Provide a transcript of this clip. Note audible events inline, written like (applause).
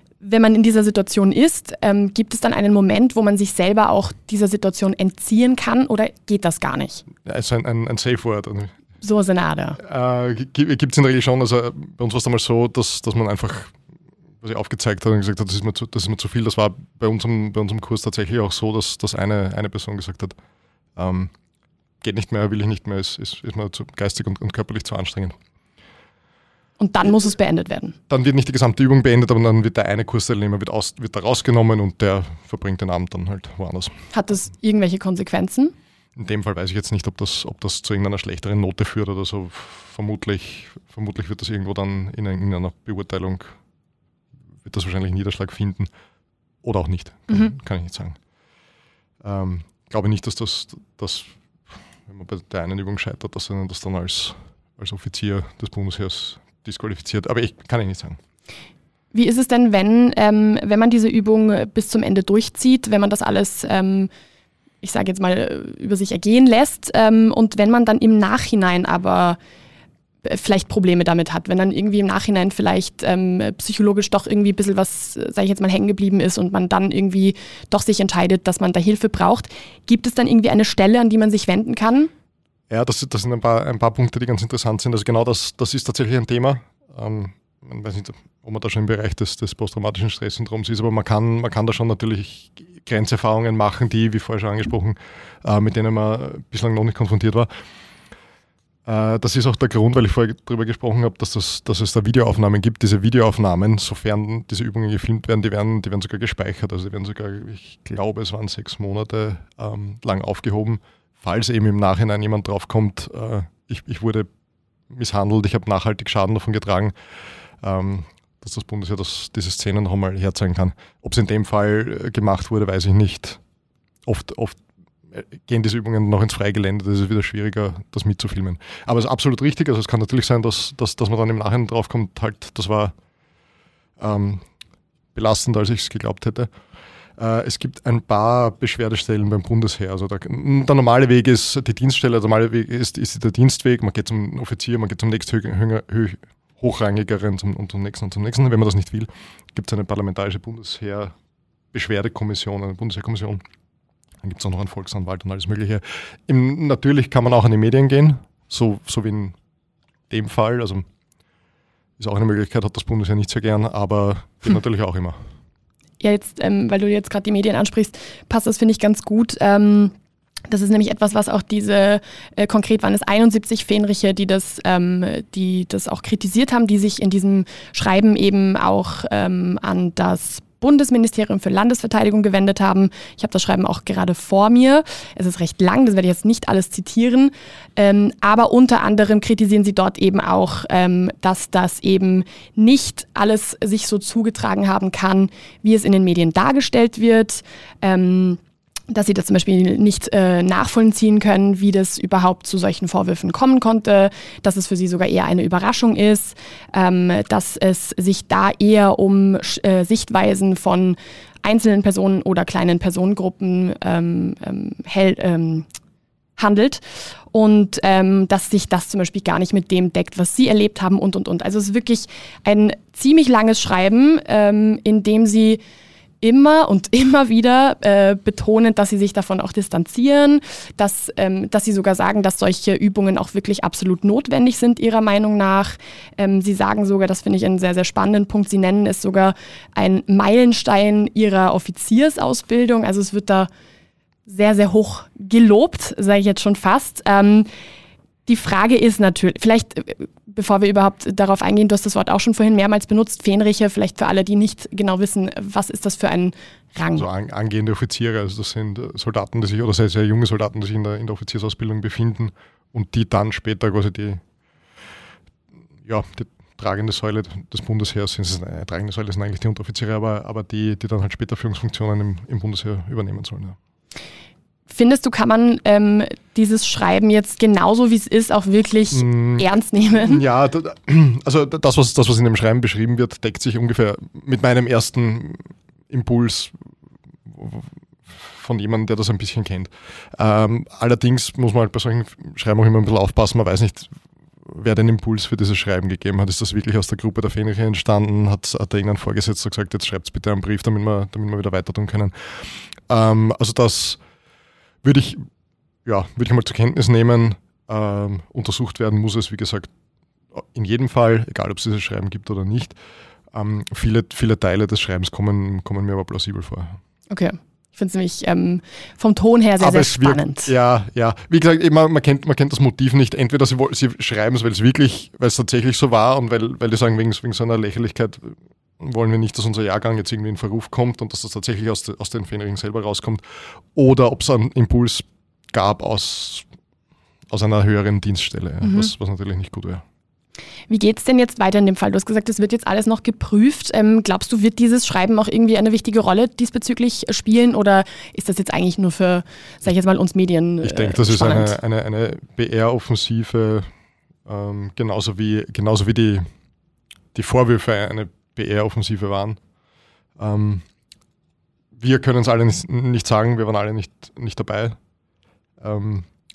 wenn man in dieser Situation ist, ähm, gibt es dann einen Moment, wo man sich selber auch dieser Situation entziehen kann oder geht das gar nicht? Ja, also ein, ein, ein Safe Word. So eine Art. Äh, gibt es in der Regel schon. Also bei uns war es damals so, dass, dass man einfach was ich aufgezeigt hat und gesagt hat, das ist mir zu, das ist mir zu viel. Das war bei unserem, bei unserem Kurs tatsächlich auch so, dass, dass eine, eine Person gesagt hat, ähm, geht nicht mehr, will ich nicht mehr, ist, ist, ist mir zu geistig und, und körperlich zu anstrengend. Und dann muss es beendet werden. Dann wird nicht die gesamte Übung beendet, aber dann wird der eine Kursteilnehmer wird, aus, wird da rausgenommen und der verbringt den Abend dann halt woanders. Hat das irgendwelche Konsequenzen? In dem Fall weiß ich jetzt nicht, ob das, ob das zu irgendeiner schlechteren Note führt oder so. Vermutlich, vermutlich wird das irgendwo dann in einer Beurteilung, wird das wahrscheinlich Niederschlag finden. Oder auch nicht, kann, mhm. kann ich nicht sagen. Ähm, glaube nicht, dass das, das, wenn man bei der einen Übung scheitert, dass man das dann als, als Offizier des Bundesheers disqualifiziert. Aber ich kann ich nicht sagen. Wie ist es denn, wenn, ähm, wenn man diese Übung bis zum Ende durchzieht, wenn man das alles, ähm, ich sage jetzt mal, über sich ergehen lässt ähm, und wenn man dann im Nachhinein aber äh, vielleicht Probleme damit hat, wenn dann irgendwie im Nachhinein vielleicht ähm, psychologisch doch irgendwie ein bisschen was, sage ich jetzt mal, hängen geblieben ist und man dann irgendwie doch sich entscheidet, dass man da Hilfe braucht, gibt es dann irgendwie eine Stelle, an die man sich wenden kann? Ja, das, das sind ein paar, ein paar Punkte, die ganz interessant sind. Also genau das, das ist tatsächlich ein Thema. Ähm, ich weiß nicht, ob man da schon im Bereich des, des posttraumatischen Stresssyndroms ist, aber man kann, man kann da schon natürlich Grenzerfahrungen machen, die, wie vorher schon angesprochen, äh, mit denen man bislang noch nicht konfrontiert war. Äh, das ist auch der Grund, weil ich vorher darüber gesprochen habe, dass, das, dass es da Videoaufnahmen gibt. Diese Videoaufnahmen, sofern diese Übungen gefilmt werden, die werden, die werden sogar gespeichert. Also die werden sogar, ich glaube, es waren sechs Monate ähm, lang aufgehoben falls eben im Nachhinein jemand draufkommt, äh, ich, ich wurde misshandelt, ich habe nachhaltig Schaden davon getragen, ähm, dass das Bundesheer das, diese Szenen noch einmal herzeigen kann. Ob es in dem Fall äh, gemacht wurde, weiß ich nicht. Oft, oft äh, gehen diese Übungen noch ins Freigelände, das ist wieder schwieriger, das mitzufilmen. Aber es ist absolut richtig, also es kann natürlich sein, dass, dass, dass man dann im Nachhinein draufkommt, halt, das war ähm, belastender, als ich es geglaubt hätte. Äh, es gibt ein paar Beschwerdestellen beim Bundesheer. Also der, der, normale Weg ist die Dienststelle, der normale Weg ist, ist der Dienstweg. Man geht zum Offizier, man geht zum nächsthöher, hochrangigeren zum, und zum nächsten und zum nächsten. Wenn man das nicht will, gibt es eine parlamentarische Bundesheer-Beschwerdekommission, eine Bundesheerkommission. Dann gibt es auch noch einen Volksanwalt und alles Mögliche. Im, natürlich kann man auch an die Medien gehen, so, so wie in dem Fall. Also ist auch eine Möglichkeit, hat das Bundesheer nicht sehr gern, aber geht (laughs) natürlich auch immer. Ja, jetzt, ähm, weil du jetzt gerade die Medien ansprichst, passt das, finde ich, ganz gut. Ähm, das ist nämlich etwas, was auch diese, äh, konkret waren es 71 Fähnriche, die das, ähm, die das auch kritisiert haben, die sich in diesem Schreiben eben auch ähm, an das Bundesministerium für Landesverteidigung gewendet haben. Ich habe das Schreiben auch gerade vor mir. Es ist recht lang, das werde ich jetzt nicht alles zitieren. Ähm, aber unter anderem kritisieren sie dort eben auch, ähm, dass das eben nicht alles sich so zugetragen haben kann, wie es in den Medien dargestellt wird. Ähm, dass sie das zum Beispiel nicht äh, nachvollziehen können, wie das überhaupt zu solchen Vorwürfen kommen konnte, dass es für sie sogar eher eine Überraschung ist, ähm, dass es sich da eher um äh, Sichtweisen von einzelnen Personen oder kleinen Personengruppen ähm, ähm, hell, ähm, handelt und ähm, dass sich das zum Beispiel gar nicht mit dem deckt, was sie erlebt haben und und und. Also es ist wirklich ein ziemlich langes Schreiben, ähm, in dem sie immer und (laughs) immer wieder äh, betonen, dass sie sich davon auch distanzieren, dass, ähm, dass sie sogar sagen, dass solche Übungen auch wirklich absolut notwendig sind, ihrer Meinung nach. Ähm, sie sagen sogar, das finde ich einen sehr, sehr spannenden Punkt, sie nennen es sogar ein Meilenstein ihrer Offiziersausbildung. Also es wird da sehr, sehr hoch gelobt, sage ich jetzt schon fast. Ähm, die Frage ist natürlich, vielleicht äh, bevor wir überhaupt darauf eingehen, du hast das Wort auch schon vorhin mehrmals benutzt, Fähnriche, vielleicht für alle, die nicht genau wissen, was ist das für ein Rang? Also an, angehende Offiziere, also das sind Soldaten, die sich, oder sehr, sehr junge Soldaten, die sich in der, in der Offiziersausbildung befinden und die dann später quasi die, ja, die tragende Säule des Bundesheers sind. Eine tragende Säule sind eigentlich die Unteroffiziere, aber, aber die, die dann halt später Führungsfunktionen im, im Bundesheer übernehmen sollen. Ja. Findest du, kann man ähm, dieses Schreiben jetzt genauso wie es ist auch wirklich mm, ernst nehmen? Ja, (clears throat) also das was, das, was in dem Schreiben beschrieben wird, deckt sich ungefähr mit meinem ersten Impuls von jemandem, der das ein bisschen kennt. Ähm, allerdings muss man halt bei solchen Schreiben auch immer ein bisschen aufpassen. Man weiß nicht, wer den Impuls für dieses Schreiben gegeben hat. Ist das wirklich aus der Gruppe der Fähnriche entstanden? Hat, hat da irgendein Vorgesetzter gesagt, jetzt schreibt es bitte einen Brief, damit wir, damit wir wieder weiter tun können? Ähm, also das würde ich, ja, würde ich mal zur Kenntnis nehmen. Ähm, untersucht werden muss es, wie gesagt, in jedem Fall, egal ob es dieses Schreiben gibt oder nicht. Ähm, viele, viele Teile des Schreibens kommen, kommen mir aber plausibel vor. Okay. Ich finde es nämlich ähm, vom Ton her sehr, aber sehr spannend. Wirkt, ja, ja. Wie gesagt, man, man, kennt, man kennt das Motiv nicht. Entweder sie, sie schreiben es, weil es wirklich, weil es tatsächlich so war und weil, weil die sagen, wegen, wegen so einer Lächerlichkeit wollen wir nicht, dass unser Jahrgang jetzt irgendwie in Verruf kommt und dass das tatsächlich aus, de, aus den Fähnringen selber rauskommt. Oder ob es einen Impuls gab aus, aus einer höheren Dienststelle, mhm. was, was natürlich nicht gut wäre. Wie geht es denn jetzt weiter in dem Fall? Du hast gesagt, es wird jetzt alles noch geprüft. Ähm, glaubst du, wird dieses Schreiben auch irgendwie eine wichtige Rolle diesbezüglich spielen oder ist das jetzt eigentlich nur für, sag ich jetzt mal, uns Medien? Ich denke, das spannend? ist eine, eine, eine BR-Offensive, ähm, genauso wie, genauso wie die, die Vorwürfe eine PR-Offensive waren. Ähm, wir können es alle nicht, nicht, sagen, wir waren alle nicht, nicht dabei. Ähm,